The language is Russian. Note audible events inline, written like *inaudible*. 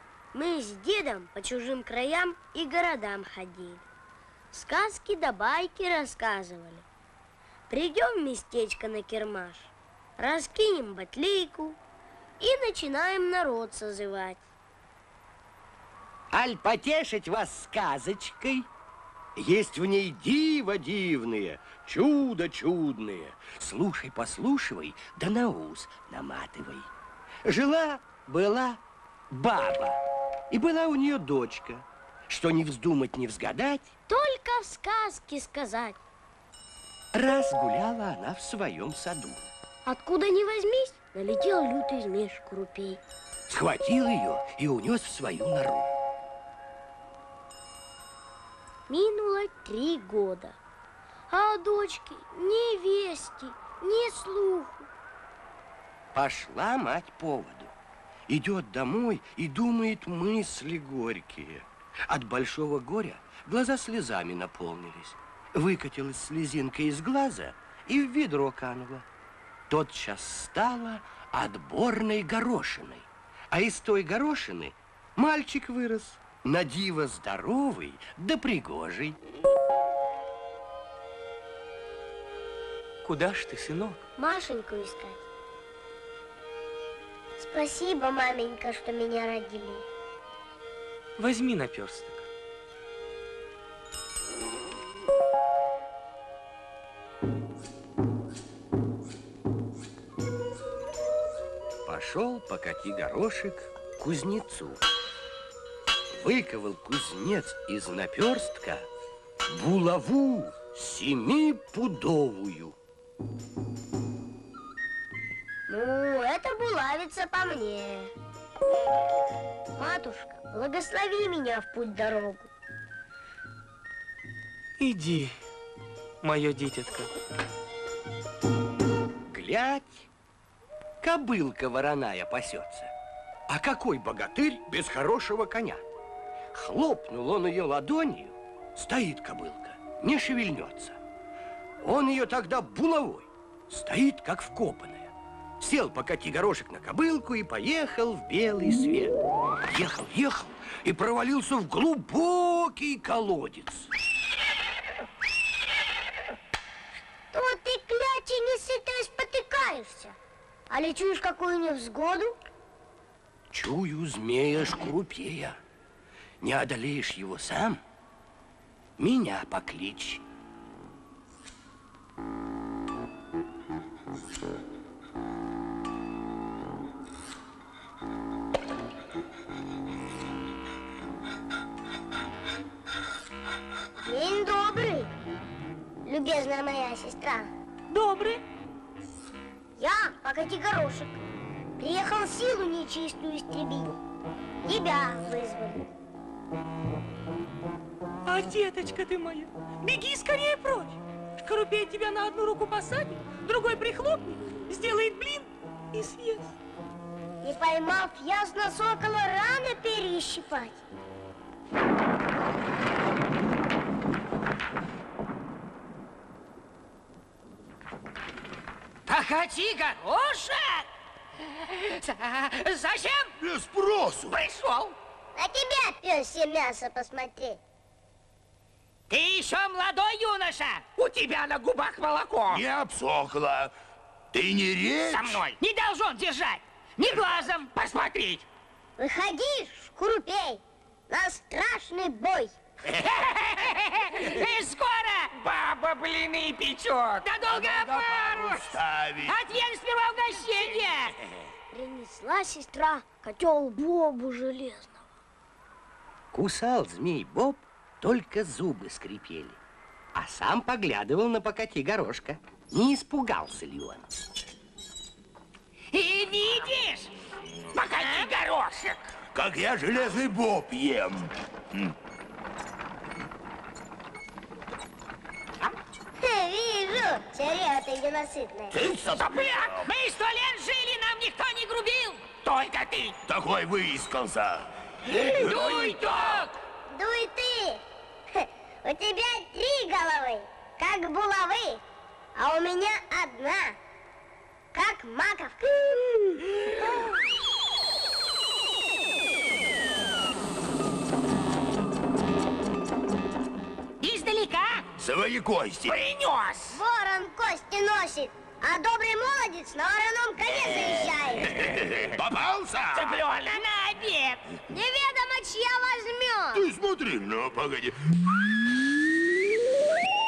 мы с дедом по чужим краям и городам ходили. Сказки да байки рассказывали. Придем в местечко на кермаш, раскинем батлейку и начинаем народ созывать. Аль потешить вас сказочкой? Есть в ней диво дивные, чудо чудные. Слушай, послушивай, да на ус наматывай. Жила, была баба, и была у нее дочка. Что не вздумать, не взгадать. Только в сказке сказать. Раз гуляла она в своем саду. Откуда ни возьмись, налетел лютый змей шкурупей. Схватил ее и унес в свою нору. Минуло три года, а о дочке ни вести, ни слуху. Пошла мать по воду. Идет домой и думает мысли горькие. От большого горя глаза слезами наполнились. Выкатилась слезинка из глаза и в ведро канула. Тотчас стала отборной горошиной. А из той горошины мальчик вырос. На диво здоровый да пригожий. Куда ж ты, сынок? Машеньку искать. Спасибо, маменька, что меня родили. Возьми наперсток. Пошел покати горошек к кузнецу. Выковал кузнец из наперстка булаву семипудовую. Ну, булавица по мне. Матушка, благослови меня в путь дорогу. Иди, мое дитятко. Глядь, кобылка вороная пасется. А какой богатырь без хорошего коня? Хлопнул он ее ладонью, стоит кобылка, не шевельнется. Он ее тогда булавой, стоит как вкопанная. Сел покати горошек на кобылку и поехал в белый свет. Ехал, ехал и провалился в глубокий колодец. То ты, клячи, не сытой спотыкаешься. А ли чуешь какую невзгоду? Чую змея шкурупея. Не одолеешь его сам, меня покличь. День добрый, любезная моя сестра. Добрый. Я, покати горошек, приехал силу нечистую истребить. Тебя вызвали. А деточка ты моя, беги скорее прочь. Шкарупей тебя на одну руку посадит, другой прихлопнет, сделает блин и съест. Не поймав ясно сокола, рано перещипать. Покати горошек! За- Зачем Без спросу. пришел? На тебя, пёсье мясо, посмотреть. Ты еще молодой юноша! У тебя на губах молоко! Не обсохло. Ты не речь? Со мной не должен держать! Ни глазом посмотреть! Выходи, шкурупей, на страшный бой. *laughs* Скоро баба блины печет! Да долго! Ставить. Отъем сперва угощение! Принесла сестра котел Бобу железного. Кусал змей Боб, только зубы скрипели. А сам поглядывал на покати горошка. Не испугался ли он? И видишь, покати горошек! Как я железный боб ем. Черева ты ненасытная. Ты Сопляк! Мы сто лет жили, нам никто не грубил! Только ты! такой выискался. Дуй так! Дуй ты! У тебя три головы, как булавы, а у меня одна, как маковка. Твои кости? Принес! Ворон кости носит, а добрый молодец на вороном коне заезжает. *laughs* Попался? Цыпленок на обед! Неведомо, чья возьмет. Ты смотри, ну, погоди.